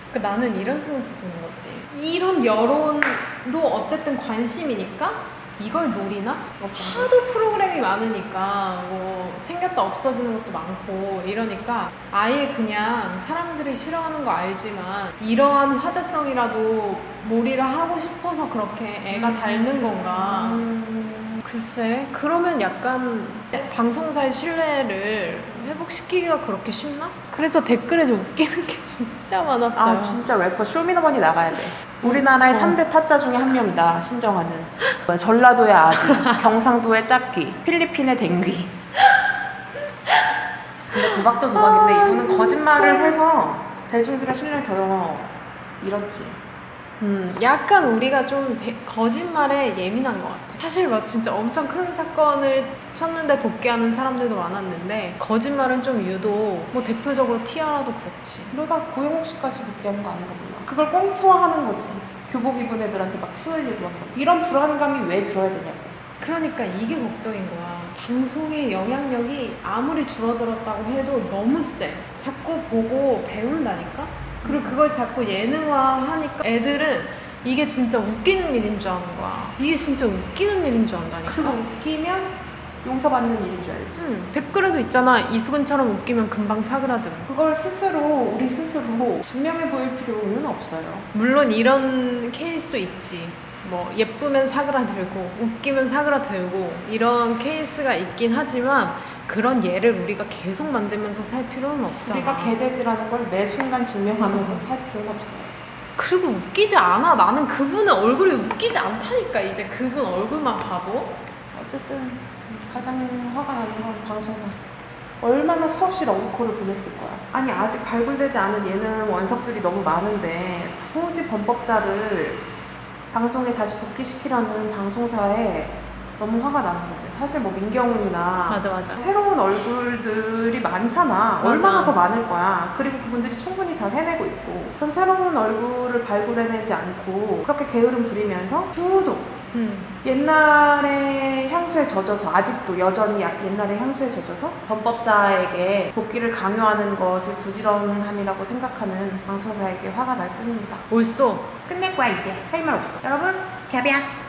그 나는 이런 생각도 드는 거지. 이런 여론도 어쨌든 관심이니까 이걸 노리나? 하도 프로그램이 많으니까 뭐 생겼다 없어지는 것도 많고 이러니까 아예 그냥 사람들이 싫어하는 거 알지만 이러한 화제성이라도 몰이를 하고 싶어서 그렇게 애가 닳는 건가 음, 글쎄 그러면 약간 방송사의 신뢰를 회복시키기가 그렇게 쉽나? 그래서 댓글에서 웃기는 게 진짜 많았어요 아 진짜 래퍼 쇼미더머니 나가야 돼. 우리나라의 어. 삼 3대 타짜 중에 한 명이다 신정하는. 뭐야, 전라도의 아기, 경상도의 짝귀, 필리핀의 댕귀. 근데 도박도 도박인데 이분은 거짓말을 해서 대중들의 신뢰를 더 잃었지. 음, 약간 우리가 좀 대- 거짓말에 예민한 것 같아. 사실 막 진짜 엄청 큰 사건을 쳤는데 복귀하는 사람들도 많았는데 거짓말은 좀 유독 뭐 대표적으로 티아라도 그렇지. 이러다 고영욱 씨까지 복귀하는 거 아닌가 몰라. 그걸 꽁투화하는 거지. 교복 입은 애들한테 막 침 흘리고 막 이런. 이런 불안감이 왜 들어야 되냐고. 그러니까 이게 걱정인 거야. 방송의 영향력이 아무리 줄어들었다고 해도 너무 세. 자꾸 보고 배운다니까? 그리고 그걸 자꾸 예능화 하니까 애들은 이게 진짜 웃기는 일인 줄 아는 거야. 이게 진짜 웃기는 일인 줄 안다니까? 그리고 웃기면 용서받는 일인 줄 알지. 음, 댓글에도 있잖아. 이수근처럼 웃기면 금방 사그라든. 그걸 스스로 우리 스스로 증명해 보일 필요는 없어요. 물론 이런 케이스도 있지. 뭐 예쁘면 사그라들고 웃기면 사그라들고 이런 케이스가 있긴 하지만 그런 예를 우리가 계속 만들면서 살 필요는 없잖아. 우리가 개돼지라는 걸 매 순간 증명하면서 살 필요는 없어요. 그리고 웃기지 않아. 나는 그분의 얼굴이 웃기지 않다니까. 이제 그분 얼굴만 봐도. 어쨌든 가장 화가 나는 건 방송사. 얼마나 수없이 러브콜을 보냈을 거야. 아니 아직 발굴되지 않은 예능 원석들이 너무 많은데 굳이 범법자를 방송에 다시 복귀시키려는 방송사에 너무 화가 나는 거지. 사실 뭐 민경훈이나 맞아 맞아. 새로운 얼굴들이 많잖아. 맞아. 얼마나 더 많을 거야. 그리고 그분들이 충분히 잘 해내고 있고. 그럼 새로운 얼굴을 발굴해내지 않고 그렇게 게으름 부리면서 유독 음. 옛날의 향수에 젖어서 아직도 여전히 야- 옛날의 향수에 젖어서 범법자에게 복귀를 강요하는 것을 부지런함이라고 생각하는 방송사에게 화가 날 뿐입니다. 올소. 끝낼 거야 이제 할 말 없어. 여러분 갸비야.